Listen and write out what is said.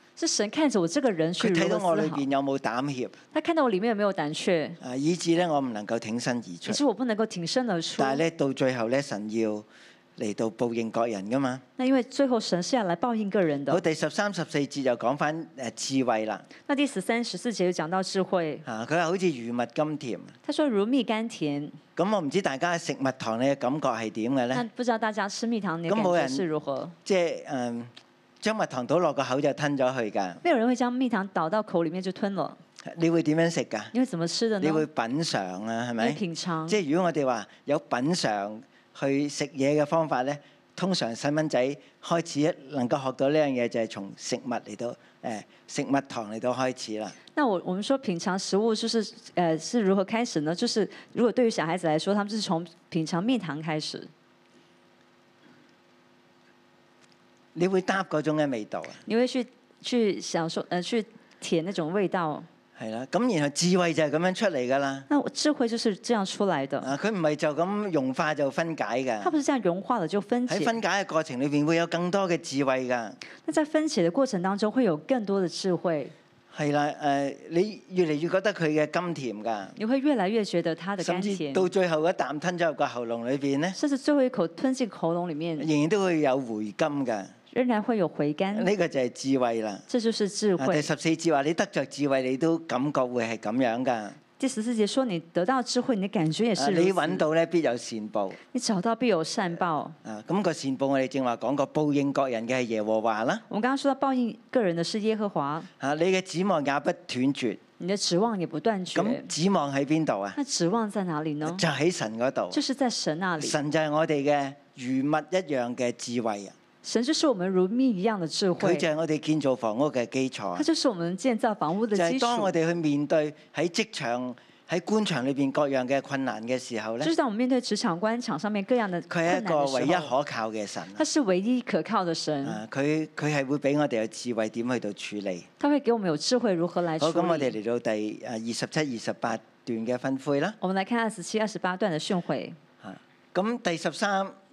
是神看着我這個人去佢如睇到我何裏思考。邊有冇膽怯他看到我裡面有沒有膽怯，啊，以致咧我唔能夠挺身而可出。是我不能夠挺身而出。但係咧到最後咧，神要嚟到報應各人噶嘛。那因為最後神是要來報應個人好，的。第十三十四節就講翻誒智慧啦。那第十三、十四節又講到智慧，啊，佢話好似如蜜甘甜。他說如蜜甘甜。咁我唔知大家食蜜糖你嘅感覺係點嘅那咧？不知道大家吃蜜糖你的咁感冇覺人是如何？即係誒將蜜糖倒落個口就吞咗去㗎。沒有人會將蜜糖倒到口裡面就吞了，你會點樣食㗎？你會怎麼吃的呢？你會品嚐啊，係你會咪？品嘗。即係如果我哋話有品嚐去食嘢嘅方法咧，通常細蚊仔開始能夠學到呢樣嘢，就係從食物嚟到誒、食蜜糖嚟到開始啦。那我我们说品尝食物就是呃是如何开始呢？就是如果对于小孩子来说，他们是从品尝蜜糖开始，你會嗒嗰種嘅味道啊，你会去去享受呃去舔那種味道。係啦。咁然後智慧就係咁樣出嚟㗎啦。那我智慧就是這樣出來的，啊，佢唔係就咁融化就分解它㗎。不是這樣融化了就分喺解。分解嘅過程裏邊會有更多嘅智慧㗎。那在分解的過程當中，會有更多的智慧。係啦，誒、你越嚟越覺得佢嘅甘甜㗎，你会越来越觉得它的甘甚至甜，到最後一啖吞咗入個喉嚨裏邊咧，甚至最后一口吞进喉咙里面，仍然都會有回甘㗎。仍然会有回甘。呢個就係智慧啦。这就是智嗯啊第慧。十四節話：你得着智慧，你都感覺會係咁樣㗎。啊第十四节说，你得到智慧，你的感觉也是如你此揾到咧，必有善報。你找到必有善报。啊，咁、個善報我哋正話講過，報應各人嘅係耶和華啦。我们刚刚说到报应个人的是耶和华，啊，你嘅指望也不斷絕。你的指望也不断绝。咁指望喺邊度啊？那指望在哪里呢？就喺神嗰度。就是在神那里。神就係我哋嘅如物一樣嘅智慧啊！神就是我们如蜜一样的智佢慧，就係我哋建造房屋嘅基它礎。啊就是我们建造房屋的就基係础。當我哋去面對喺職場、喺官場裏邊各樣嘅困難嘅時候咧就，是当我们面对职场、官场上面各样的佢係困一难的個唯一时候，可靠嘅神啊。他是唯一可靠的神，啊！佢佢係會俾我哋有智慧點去到處理。他会给我们有智慧如何来处好，咁我哋理。嚟到第啊二十七、二十八段嘅分灰啦。我们来看二十七、二十八段的训诲。啊，咁第十三、